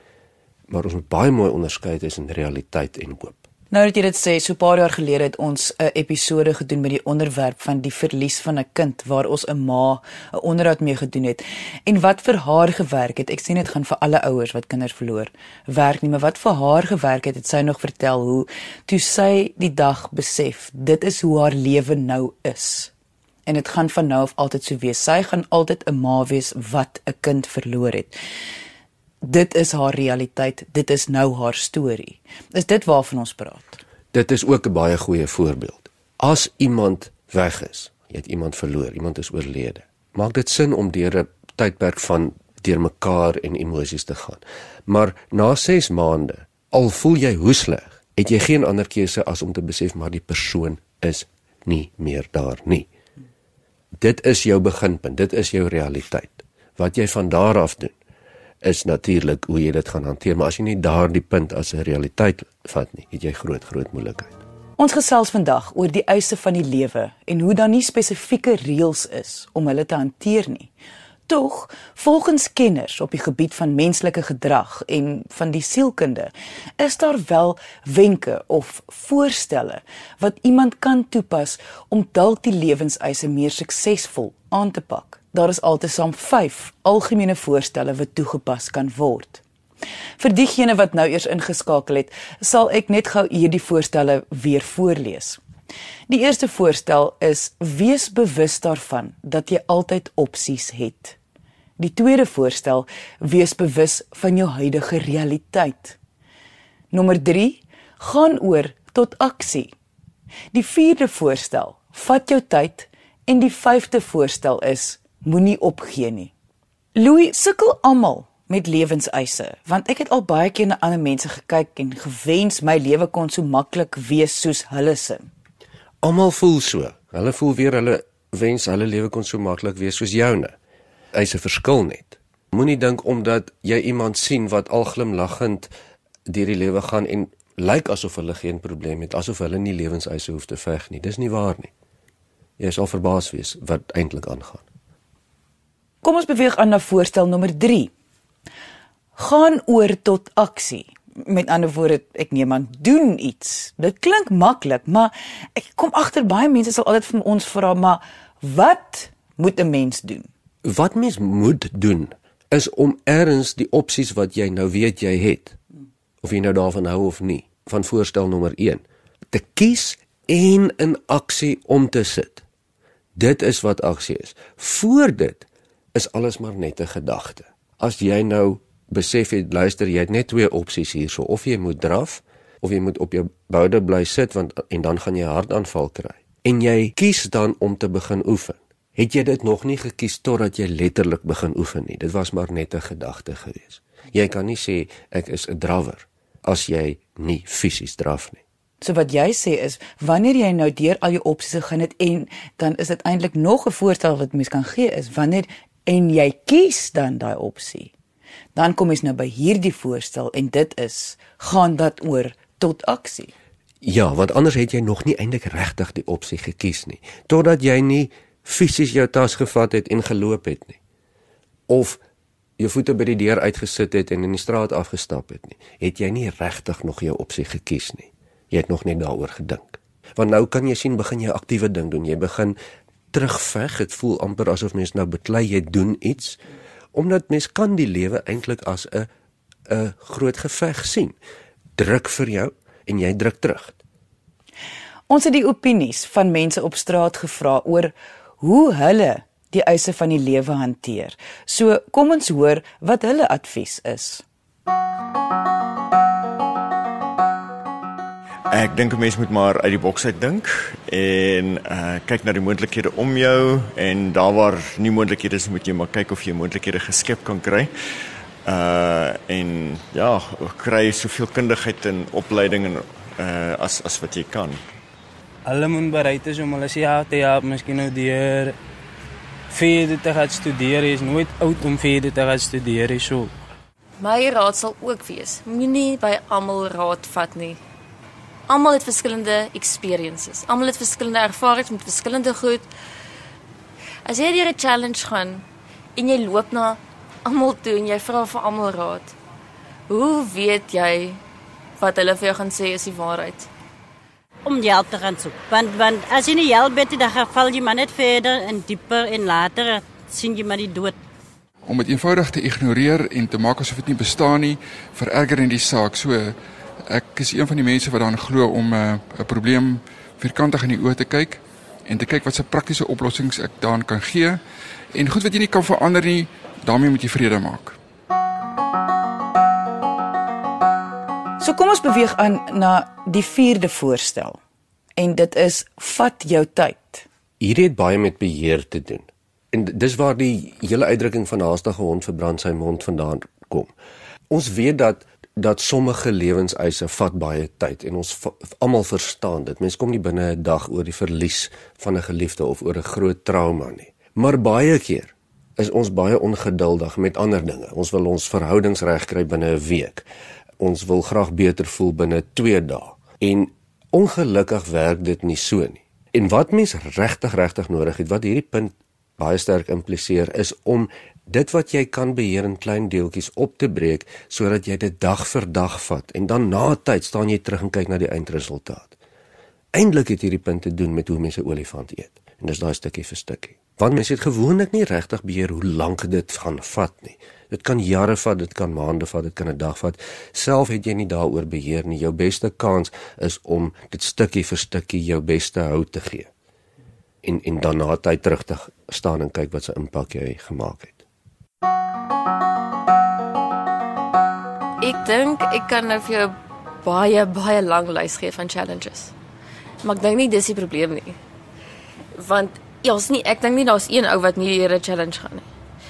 Maar ons moet baie mooi onderskei tussen realiteit en hoop. Nou dat jy dit sê, so 'n paar jaar gelede het ons 'n episode gedoen met die onderwerp van die verlies van 'n kind waar ons 'n ma 'n onderhoud mee gedoen het en wat vir haar gewerk het. Ek sê dit gaan vir alle ouers wat kinders verloor werk nie, maar wat vir haar gewerk het, het sy nog vertel hoe toe sy die dag besef, dit is hoe haar lewe nou is. En dit gaan van nou af altyd so wees. Sy gaan altyd 'n ma wees wat 'n kind verloor het dit is haar realiteit, dit is nou haar storie. Is dit waarvan ons praat? Dit is ook 'n baie goeie voorbeeld. As iemand weg is, jy het iemand verloor, iemand is oorlede. Maak dit sin om deur 'n tydperk van deurmekaar en emosies te gaan. Maar na 6 maande, al voel jy hoe sleg, het jy geen ander keuse as om te besef maar die persoon is nie meer daar nie. Dit is jou beginpunt, dit is jou realiteit. Wat jy van daar af doen, is natuurlik hoe jy dit gaan hanteer, maar as jy nie daardie punt as 'n realiteit vat nie, het jy groot groot moeilikheid. Ons gesels vandag oor die eise van die lewe en hoe daar nie spesifieke reëls is om hulle te hanteer nie. Tog, volgens kenners op die gebied van menslike gedrag en van die sielkunde, is daar wel wenke of voorstelle wat iemand kan toepas om dalk die lewenseise meer suksesvol aan te pak. Daar is altesaam 5 algemene voorstelle wat toegepas kan word. Vir diegene wat nou eers ingeskakel het, sal ek net gou hierdie voorstelle weer voorlees. Die eerste voorstel is: wees bewus daarvan dat jy altyd opsies het. Die tweede voorstel: wees bewus van jou huidige realiteit. Nommer 3: gaan oor tot aksie. Die vierde voorstel: vat jou tyd en die vyfde voorstel is: moenie opgee nie. Louis sukkel almal met lewenseise, want ek het al baie keer na ander mense gekyk en gewens my lewe kon so maklik wees soos hulle se. Almal voel so. Hulle voel weer hulle wens hulle lewe kon so maklik wees soos joune. Hy's 'n verskil net. Moenie dink omdat jy iemand sien wat al glimlaggend deur die lewe gaan en lyk asof hulle geen probleem het, asof hulle nie lewenseise hoef te veg nie. Dis nie waar nie. Jy sal verbaas wees wat eintlik aangaan. Kom ons beweeg aan na voorstel nommer 3. Gaan oor tot aksie. Met ander woorde, ek neem aan doen iets. Dit klink maklik, maar ek kom agter baie mense sal altyd vir ons vra, maar wat moet 'n mens doen? Wat mens moet doen is om erns die opsies wat jy nou weet jy het of jy nou daarvan hou of nie, van voorstel nommer 1 te kies en in aksie om te sit. Dit is wat aksie is. Voor dit is alles maar net 'n gedagte. As jy nou besef jy luister jy het net twee opsies hierso of jy moet draf of jy moet op jou boude bly sit want en dan gaan jy hartaanval kry. En jy kies dan om te begin oefen. Het jy dit nog nie gekies totdat jy letterlik begin oefen nie. Dit was maar net 'n gedagte gewees. Jy kan nie sê ek is 'n drawer as jy nie fisies draf nie. So wat jy sê is wanneer jy nou deur al jou opsies gegaan het en dan is dit eintlik nog 'n voorstel wat mens kan gee is wanneer en jy kies dan daai opsie. Dan kom ons nou by hierdie voorstel en dit is gaan dat oor tot aksie. Ja, want anders het jy nog nie eintlik regtig die opsie gekies nie, totdat jy nie fisies jou tas gevat het en geloop het nie. Of jou voete by die deur uitgesit het en in die straat afgestap het nie, het jy nie regtig nog jou opsie gekies nie. Jy het nog net daaroor gedink. Want nou kan jy sien begin jy aktiewe ding doen. Jy begin terugveg. Dit voel amper asof mens nou beklei jy doen iets omdat mens kan die lewe eintlik as 'n 'n groot geveg sien. Druk vir jou en jy druk terug. Ons het die opinies van mense op straat gevra oor hoe hulle die eise van die lewe hanteer. So kom ons hoor wat hulle advies is. Ek dink 'n mens moet maar uit die boks uit dink en uh kyk na die moontlikhede om jou en daar waar nie moontlikhede is, moet jy maar kyk of jy moontlikhede geskep kan kry. Uh en ja, kry soveel kundigheid en opleiding en uh as as wat jy kan. Hulle moet bereid is om hulle self te help, miskien nou deur verder te gaan studeer. Jy is nooit oud om verder te gaan studeer, so. My raad sal ook wees: moenie by almal raad vat nie. Almal het verskillende experiences. Almal het verskillende ervarings met verskillende goed. As jy deur 'n challenge gaan en jy loop na almal toe en jy vra vir almal raad, hoe weet jy wat hulle vir jou gaan sê is die waarheid? Om help te gaan soek. Want want as jy nie help het, dan val jy maar net verder en dieper en later sien jy maar die dood. Om dit eenvoudig te ignoreer en te maak asof dit nie bestaan nie, vererger in die saak. So ek is een van die mense wat daarin glo om 'n uh, probleem vierkantig in die oë te kyk en te kyk wat se praktiese oplossings ek daarin kan gee. En goed wat jy nie kan verander nie, daarmee moet jy vrede maak. So kom ons beweeg aan na die vierde voorstel. En dit is vat jou tyd. Hierdie het baie met beheer te doen. En dis waar die hele uitdrukking van haastige hond verbrand sy mond vandaan kom. Ons weet dat dat sommige lewenseise vat baie tyd en ons almal verstaan dit. Mense kom nie binne 'n dag oor die verlies van 'n geliefde of oor 'n groot trauma nie. Maar baie keer is ons baie ongeduldig met ander dinge. Ons wil ons verhoudings regkry binne 'n week. Ons wil graag beter voel binne 2 dae. En ongelukkig werk dit nie so nie. En wat mense regtig regtig nodig het, wat hierdie punt baie sterk impliseer, is om dit wat jy kan beheer in klein deeltjies op te breek sodat jy dit dag vir dag vat en dan na tyd staan jy terug en kyk na die eindresultaat. Eindelik het hierdie punt te doen met hoe mense olifant eet. En dis daai stukkie vir stukkie. Want mense het gewoonlik nie regtig beheer hoe lank dit gaan vat nie. Dit kan jare vat, dit kan maande vat, dit kan 'n dag vat. Self het jy nie daaroor beheer nie. Jou beste kans is om dit stukkie vir stukkie jou beste hou te gee. En en dan na tyd terug te staan en kyk wat se impak jy gemaak het. Ek dink ek kan nou vir jou baie baie lank lys gee van challenges. Maar ek dink nie dis die probleem nie. Want jy's nie ek dink nie daar's een ou wat nie deur 'n challenge gaan nie.